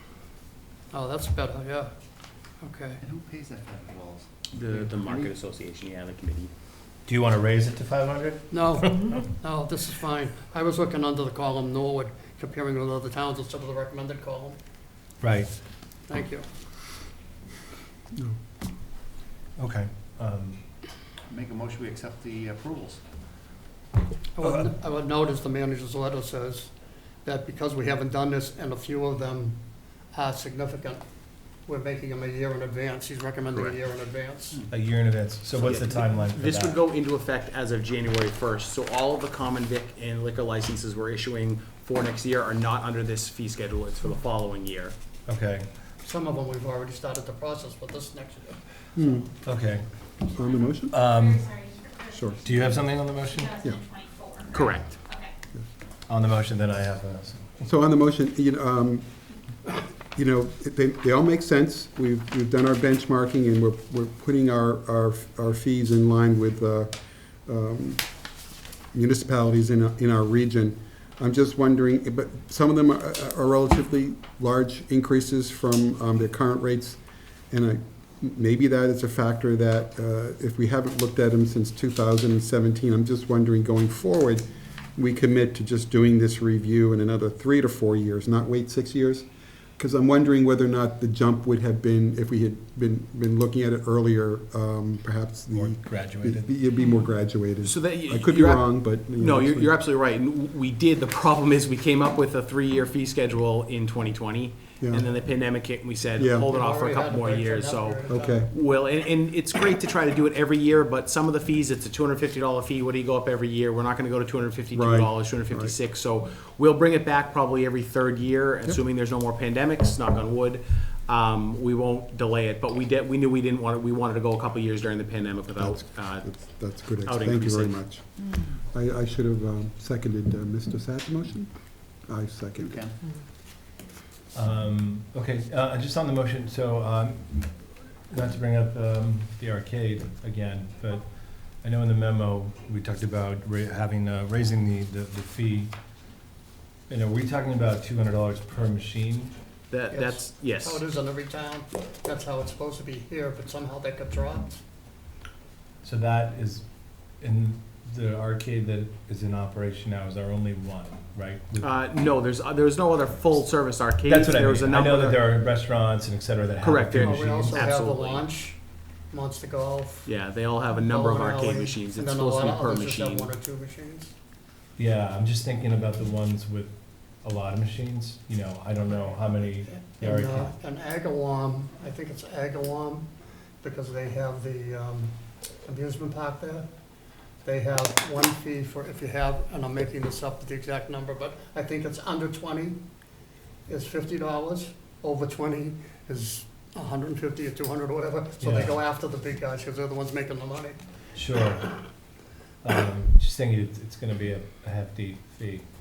Oh, that's better, yeah, okay. and who pays that kind of bills? The, the market association, yeah, the committee. Do you want to raise it to 500? No, no, this is fine. I was looking under the column Norwood, comparing with other towns instead of the recommended column. Right, Thank you. okay. Um, Make a motion, we accept the approvals. I would, I would notice the manager's letter says that because we haven't done this and a few of them are significant, we're making them a year in advance. He's recommending a Correct. year in Hmm. advance. A year in advance, so what's the timeline for This would that? go into effect as of January first, so all of the common vic and liquor licenses we're issuing for next year are not under this fee schedule, it's for the following year. Okay, Some of them we've already started the process for this next year. Hmm, okay. uh, on the motion? Um, Sorry, Sure. Do you have something on the motion? 2024. Correct. Okay. On the motion, then I have, uh, some- So on the motion, you know, um, you know, they, they all make sense. We've, we've done our benchmarking and we're, we're putting our, our, our fees in line with, uh, um, municipalities in, our- in our region. I'm just wondering, but some of them are are relatively large increases from, um, their current rates. And I, maybe that is a factor that, uh, if we haven't looked at them since two thousand and seventeen, I'm just wondering going forward, we commit to just doing this review in another three to four years, not wait six years? Because I'm wondering whether or not the jump would have been, if we had been, been looking at it earlier, um, perhaps the. More graduated. Be- You'd be more graduated. So that y- I could be you're ab- wrong, but. you No, know, you're, it's- you're absolutely right, and w- we did, the problem is, we came up with a three-year fee schedule in twenty twenty, and Yeah. then the pandemic hit, and we said, Yeah. hold it off for a Already had couple more break for years, that so. period of time. Okay, Well, and, and it's great to try to do it every year, but some of the fees, it's a two hundred fifty dollar fee, what do you go up every year? We're not gonna go to two hundred fifty-two Right, dollars, two hundred fifty-six, so we'll bring it back probably every third year, assuming there's no more pandemics, knock on wood. Um, we won't delay it, but we did, we knew we didn't want, it. we wanted to go a couple years during the pandemic without, that's, uh, that's- that's good, out thank you very increasing. much. I, I should have um, seconded uh, Mr. Sapp's motion. I You second. can. um, okay, uh, just on the motion, so, um, not to bring up, um, the arcade again, but I know in the memo, we talked about ra- having, uh, raising the, the the fee. And are we talking about $200 per machine? that, Yes. that's, That's how yes. it is in every town. That's how it's supposed to be here, but somehow that got dropped. So that is, in the arcade that is in operation now is our only one, right? With- Uh, no, there's, uh, there's no other full-service arcades. That's what I There was a mean. I know number- that there are restaurants and et cetera that have. Correct, food there- Well, machines. Uh, We also have the Absolutely. launch, Monster Golf. Yeah, they all have a number of Bowling arcade alley, machines, Oh, and it's then a supposed to be lot of per others just have machine. One or two machines. Yeah, I'm just thinking about the ones with a lot of machines, you know, I don't know how many. the And, arcade- uh, and Agawam, I think it's Agawam, because they have the um, amusement park there. They have one fee for, if you have, and I'm making this up, the exact number, but I think it's under twenty is fifty dollars, over twenty is a hundred and fifty or two hundred or whatever. So they Yeah. go after the big guys, because they're the ones making the money. Sure. Um, Just thinking it's, it's gonna be a a hefty fee.